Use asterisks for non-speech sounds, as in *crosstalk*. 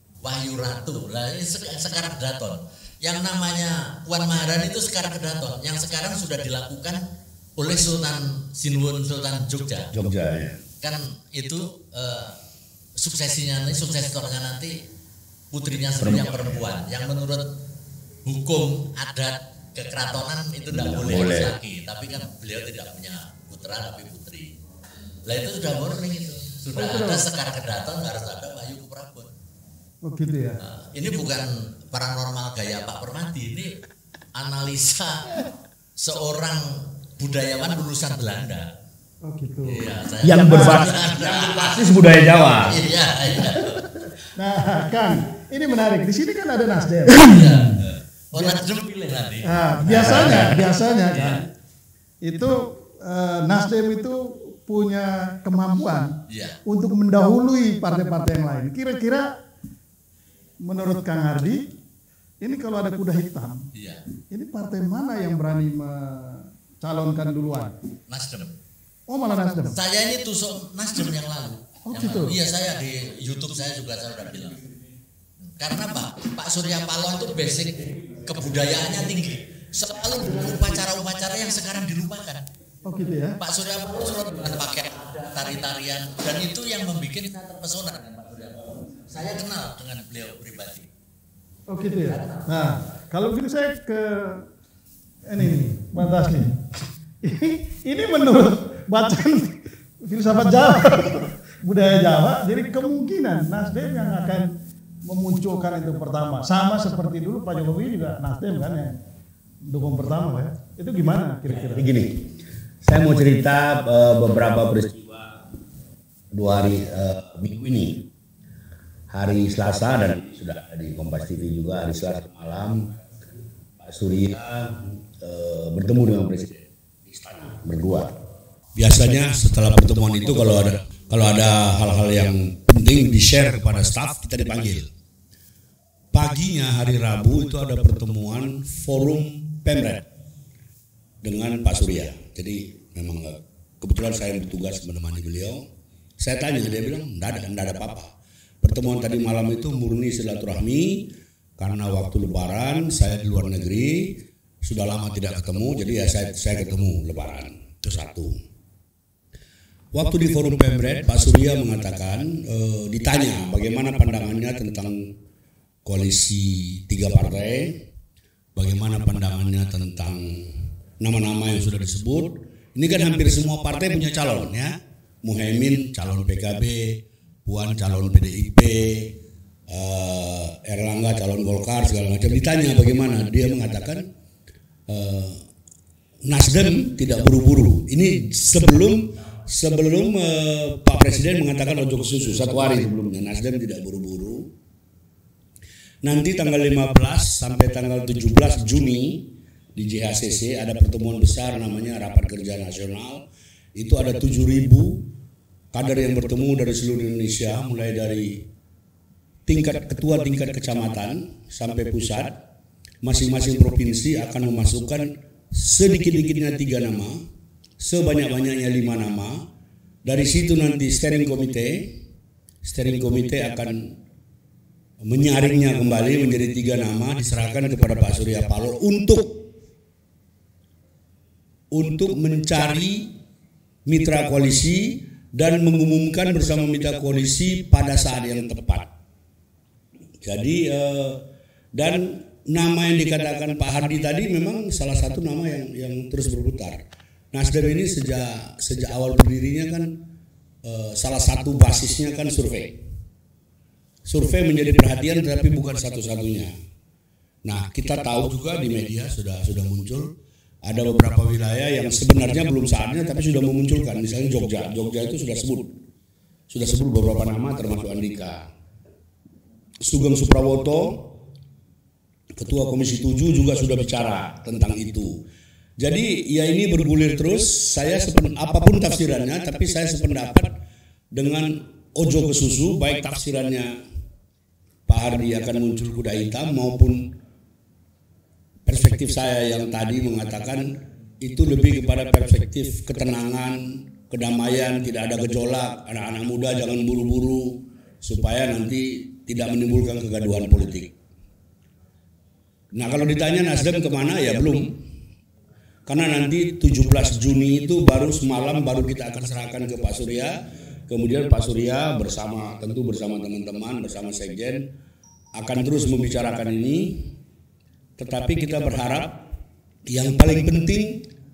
Wahyu Ratu, lah ini sek- Sekar Kedaton. Yang namanya Puan Maharani itu Sekar Kedaton, yang sekarang sudah dilakukan oleh Sultan Sinuwun Sultan Jogja. Jogja ya. kan itu eh, suksesinya nanti suksesornya nanti putrinya sendiri yang perempuan. yang menurut hukum adat kekeratonan itu tidak boleh, boleh. laki tapi kan beliau tidak punya putra tapi putri. Lah itu sudah warning itu sudah ada sekar kedaton harus ada Wahyu Prabon. Oh gitu ya. Nah, ini bukan paranormal gaya Pak Permadi ini analisa seorang budayawan lulusan Belanda Oh gitu. Iya, saya Yang berbasis budaya Jawa. Iya, iya. Nah, Kang, ini menarik. Di sini kan ada Nasdem. Iya. Oh, Nasdem pilih nanti. Nah, biasanya, biasanya kan itu eh, Nasdem itu punya kemampuan Iya. untuk mendahului partai-partai yang lain. Kira-kira menurut Kang Hardi, ini kalau ada kuda hitam, Iya. ini partai mana yang berani mencalonkan duluan? Nasdem. Oh malah Nasdem. Saya ini tusuk Nasdem yang lalu. Oh, Yang gitu? lalu. Iya, saya di YouTube saya juga saya sudah bilang. Karena Pak, Pak Surya Paloh itu basic kebudayaannya tinggi. Selalu upacara-upacara yang sekarang dilupakan. Oh gitu ya. Pak Surya Paloh selalu dengan pakai tari-tarian dan itu yang membuat saya terpesona dengan Pak Surya Paloh. Saya kenal dengan beliau pribadi. Oh gitu ya. Nah, kalau gitu saya ke ini batas nih. Ini, *laughs* ini menurut bacaan filsafat Jawa, *laughs* budaya Jawa, jadi kemungkinan Nasdem yang akan memunculkan itu pertama. Sama seperti dulu Pak Jokowi juga Nasdem kan yang dukung pertama ya. Itu gimana kira-kira? Gini, saya mau cerita eh, beberapa peristiwa dua hari eh, minggu ini. Hari Selasa dan sudah di Kompas TV juga hari Selasa malam Pak Surya eh, bertemu dengan Presiden di istana berdua. Biasanya setelah pertemuan itu kalau ada kalau ada hal-hal yang penting di share kepada staf kita dipanggil. Paginya hari Rabu itu ada pertemuan forum Pemret dengan Pak Surya. Jadi memang eh, kebetulan saya bertugas menemani beliau. Saya tanya dia bilang enggak ada enggak ada apa-apa. Pertemuan tadi malam itu murni silaturahmi karena waktu lebaran saya di luar negeri sudah lama tidak ketemu jadi ya saya saya ketemu lebaran. Itu satu. Waktu di forum Pemret Pak Surya mengatakan eh, ditanya bagaimana pandangannya tentang koalisi tiga partai, bagaimana pandangannya tentang nama-nama yang sudah disebut. Ini kan hampir semua partai punya calon ya. Muhaimin calon PKB, Puan calon PDIP, eh, Erlangga calon Golkar segala macam. Ditanya bagaimana, dia mengatakan eh, Nasdem tidak buru-buru. Ini sebelum sebelum eh, Pak Presiden mengatakan ojo ke susu satu hari sebelumnya Nasdem tidak buru-buru. Nanti tanggal 15 sampai tanggal 17 Juni di JHCC ada pertemuan besar namanya Rapat Kerja Nasional. Itu ada 7.000 kader yang bertemu dari seluruh Indonesia mulai dari tingkat ketua tingkat kecamatan sampai pusat. Masing-masing provinsi akan memasukkan sedikit-dikitnya tiga nama, sebanyak-banyaknya lima nama. Dari situ nanti steering komite, steering komite akan menyaringnya kembali menjadi tiga nama diserahkan kepada Pak Surya Paloh untuk untuk mencari mitra koalisi dan mengumumkan bersama mitra koalisi pada saat yang tepat. Jadi eh, dan nama yang dikatakan Pak Hardi tadi memang salah satu nama yang yang terus berputar. Nasdem ini sejak sejak awal berdirinya kan eh, salah satu basisnya kan survei. Survei menjadi perhatian tapi bukan satu-satunya. Nah, kita tahu juga di media sudah sudah muncul ada beberapa wilayah yang sebenarnya belum saatnya tapi sudah memunculkan misalnya Jogja Jogja itu sudah sebut sudah sebut beberapa nama termasuk Andika Sugeng Suprawoto Ketua Komisi 7 juga sudah bicara tentang itu. Jadi ya ini bergulir terus. Saya sepen, apa pun tafsirannya tapi saya sependapat dengan Ojo ke susu baik tafsirannya Pak Hardi akan muncul kuda hitam maupun perspektif saya yang tadi mengatakan itu lebih kepada perspektif ketenangan, kedamaian, tidak ada gejolak, anak-anak muda jangan buru-buru supaya nanti tidak menimbulkan kegaduhan politik. Nah kalau ditanya Nasdem ke mana ya belum. Karena nanti 17 Juni itu baru semalam baru kita akan serahkan ke Pak Surya. Kemudian Pak Surya bersama tentu bersama teman-teman bersama Sekjen akan terus membicarakan ini tetapi kita berharap yang paling penting